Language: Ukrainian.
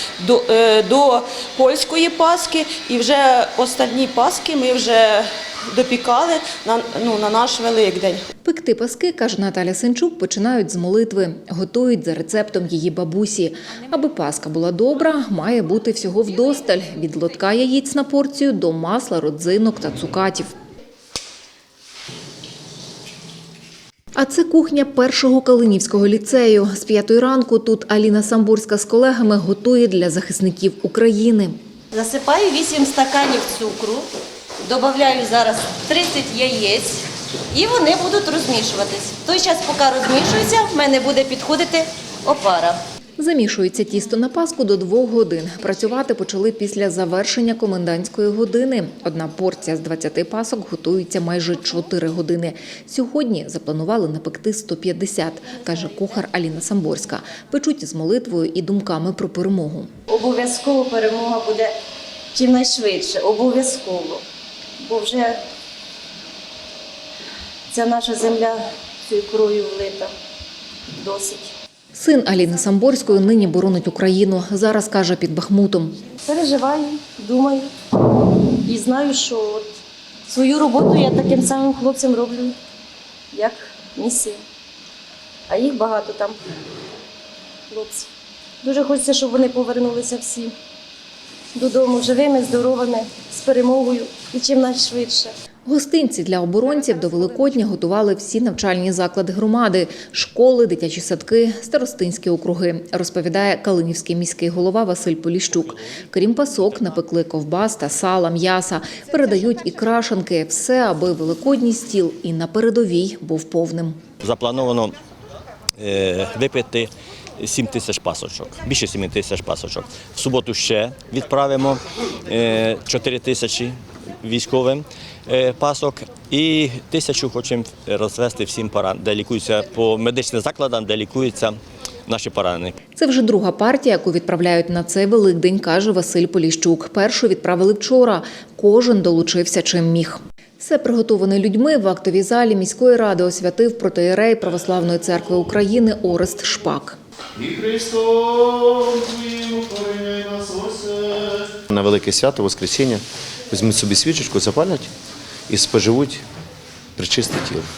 до, е, до польської паски, і вже останні паски ми вже допікали на, ну, на наш Великдень. Пекти паски, каже Наталя Сенчук, починають з молитви. Готують за рецептом її бабусі. Аби паска була добра, має бути всього вдосталь – від лотка яєць на порцію до масла, родзинок та цукатів. А це кухня першого Калинівського ліцею. З п'ятої ранку тут Аліна Самбурська з колегами готує для захисників України. Засипаю 8 стаканів цукру, додаю зараз 30 яєць і вони будуть розмішуватись. В той час, поки розмішуються, в мене буде підходити опара. Замішується тісто на паску до двох годин. Працювати почали після завершення комендантської години. Одна порція з 20 пасок готується майже 4 години. Сьогодні запланували напекти 150, каже кухар Аліна Самборська. Печуть з молитвою і думками про перемогу. Обов'язково перемога буде чим найшвидше, обов'язково. Бо вже ця наша земля цією кров'ю влита досить. Син Аліни Самборської нині боронить Україну. Зараз каже під Бахмутом. Переживаю, думаю і знаю, що от свою роботу я таким самим хлопцям роблю, як місія. А їх багато там хлопців. Дуже хочеться, щоб вони повернулися всі додому живими, здоровими, з перемогою і чим найшвидше. Гостинці для оборонців до Великодня готували всі навчальні заклади громади, школи, дитячі садки, старостинські округи, розповідає Калинівський міський голова Василь Поліщук. Крім пасок, напекли ковбас та сала, м'яса, передають і крашанки. Все, аби великодній стіл і на передовій був повним. Заплановано е, випити 7 тисяч пасочок, більше 7 тисяч пасочок. В суботу ще відправимо е, 4 тисячі військовим е, пасок і тисячу хочемо розвести всім паран, де лікуються по медичним закладам, де лікуються наші поранені. Це вже друга партія, яку відправляють на цей Великдень, каже Василь Поліщук. Першу відправили вчора. Кожен долучився чим міг. Все приготоване людьми в актовій залі міської ради освятив протоєрей Православної церкви України Орест Шпак. І Христом. На велике свято Воскресіння візьмуть собі свічечку, запалять і споживуть причисте тіло.